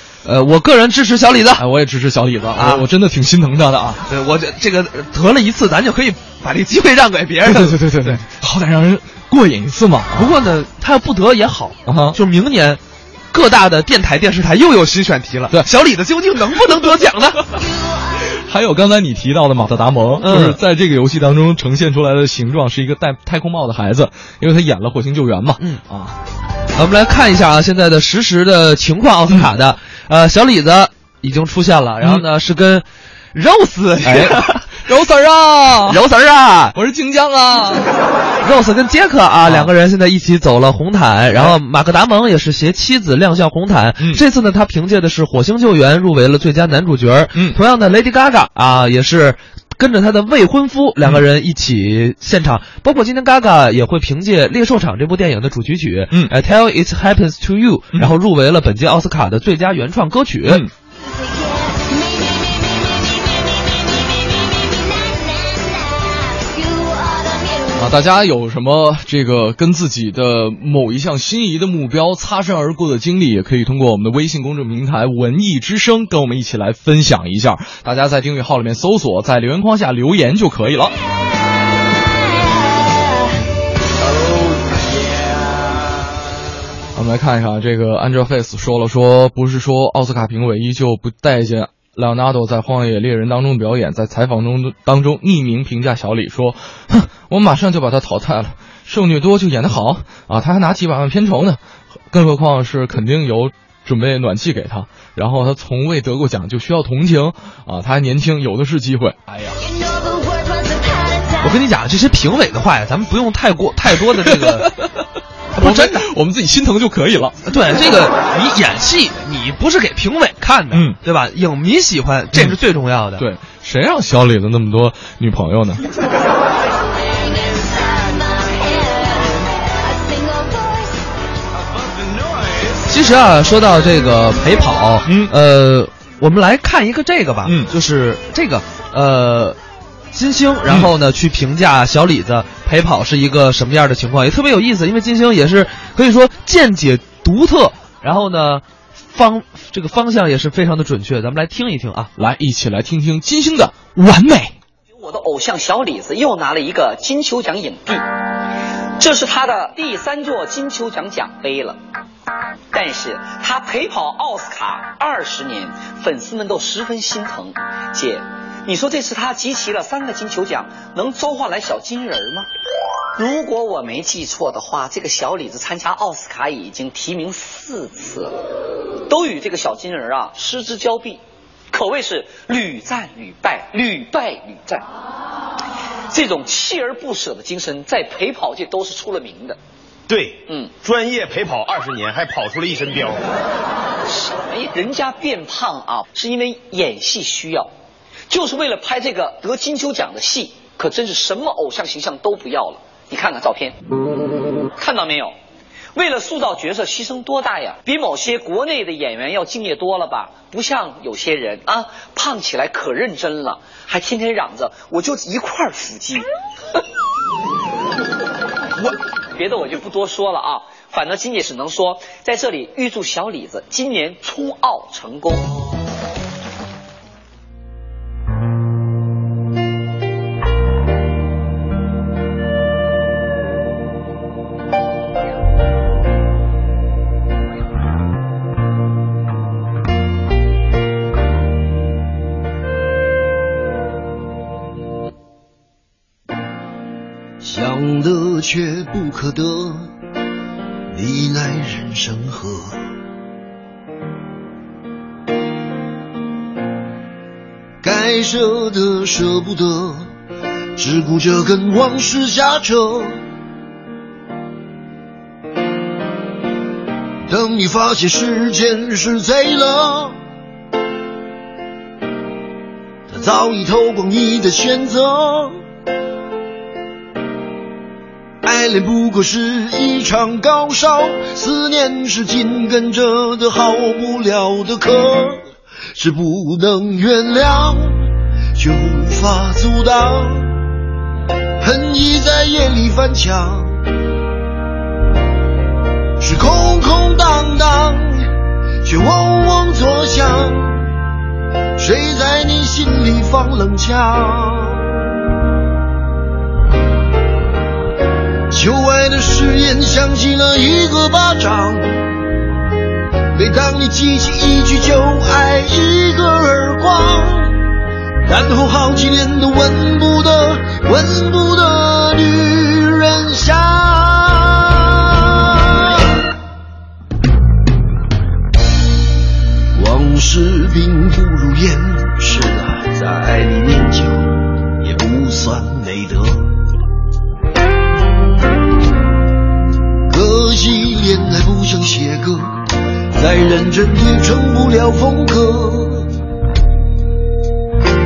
呃，我个人支持小李子，哎，我也支持小李子啊，我我真的挺心疼他的啊。对我这这个得了一次，咱就可以把这机会让给别人。对对对对对，好歹让人过瘾一次嘛。不过呢，他要不得也好，啊就是明年各大的电台、电视台又有新选题了。对，小李子究竟能不能得奖呢？还有刚才你提到的马特达蒙，嗯就是在这个游戏当中呈现出来的形状是一个戴太空帽的孩子，因为他演了火星救援嘛。嗯啊，我们来看一下啊，现在的实时的情况，奥斯卡的，呃，小李子已经出现了，然后呢、是跟嗯 Rose， 哎，Rose 儿啊，Rose 儿啊，我是晋江啊。 Rose 跟杰克啊，两个人现在一起走了红毯，然后马克达蒙也是携妻子亮相红毯。这次呢，他凭借的是《火星救援》入围了最佳男主角。嗯，同样的，Lady Gaga 啊，也是。跟着她的未婚夫，两个人一起现场，包括今天 Gaga 也会凭借《猎兽场》这部电影的主题曲，嗯呃，Tell It Happens to You，、然后入围了本届奥斯卡的最佳原创歌曲。嗯啊，大家有什么这个跟自己的某一项心仪的目标擦身而过的经历，也可以通过我们的微信公众平台“文艺之声”跟我们一起来分享一下。大家在订阅号里面搜索，在留言框下留言就可以了。我们来看一看，这个 Angelaface 说了说，不是说奥斯卡评委依旧不待见 Leonardo 在《荒野猎人》当中的表演，在采访中当中匿名评价小李说：“哼，我马上就把他淘汰了，受虐多就演得好啊，他还拿几百万片酬 呢，更何况是肯定有准备暖气给他，然后他从未得过奖，就需要同情啊，他还年轻，有的是机会。”哎呀。我跟你讲，这些评委的话呀，咱们不用太过太多的这个， 不是真的，我们自己心疼就可以了。 对，这个你演戏，你不是给评委看的，嗯，对吧？影迷喜欢，这是最重要的。对，谁让小李子那么多女朋友呢？其实啊，说到这个陪跑，嗯，呃，我们来看一个这个吧，嗯，就是这个，呃。金星，然后呢，去评价小李子陪跑是一个什么样的情况，也特别有意思。因为金星也是可以说见解独特，然后呢，方这个方向也是非常的准确。咱们来听一听啊，来一起来听听金星的完美。我的偶像小李子又拿了一个金球奖影帝，这是他的第三座金球奖奖杯了。但是他陪跑奥斯卡二十年，粉丝们都十分心疼。姐，你说这次他集齐了三个金球奖，能召唤来小金人吗？如果我没记错的话，这个小李子参加奥斯卡已经提名四次了，都与这个小金人啊失之交臂，可谓是屡战屡败，屡败屡战。这种锲而不舍的精神，在陪跑界都是出了名的。对，嗯，专业陪跑二十年，还跑出了一身膘。什么呀？人家变胖啊，是因为演戏需要，就是为了拍这个得金球奖的戏，可真是什么偶像形象都不要了。你看看照片，看到没有？为了塑造角色牺牲多大呀？比某些国内的演员要敬业多了吧？不像有些人啊，胖起来可认真了，还天天嚷着我就一块腹肌。 我。 别的我就不多说了啊，反正金姐只能说，在这里预祝小李子今年冲奥成功。想得却不可得，你奈人生何？该舍的舍不得，只顾着跟往事瞎扯。等你发现时间是贼了，它早已偷光你的选择。爱恋不过是一场高烧，思念是紧跟着的好不了的咳，是不能原谅，却无法阻挡，恨意在夜里翻墙，是空空荡荡，却嗡嗡作响，谁在你心里放冷枪？旧爱的誓言响起了一个巴掌。每当你记起一句旧爱，一个耳光，然后好几年都闻不得、闻不得女人香。往事并不如烟，是啊，在爱里念旧也不算美德。可惜恋爱不像写歌，再认真也成不了风格。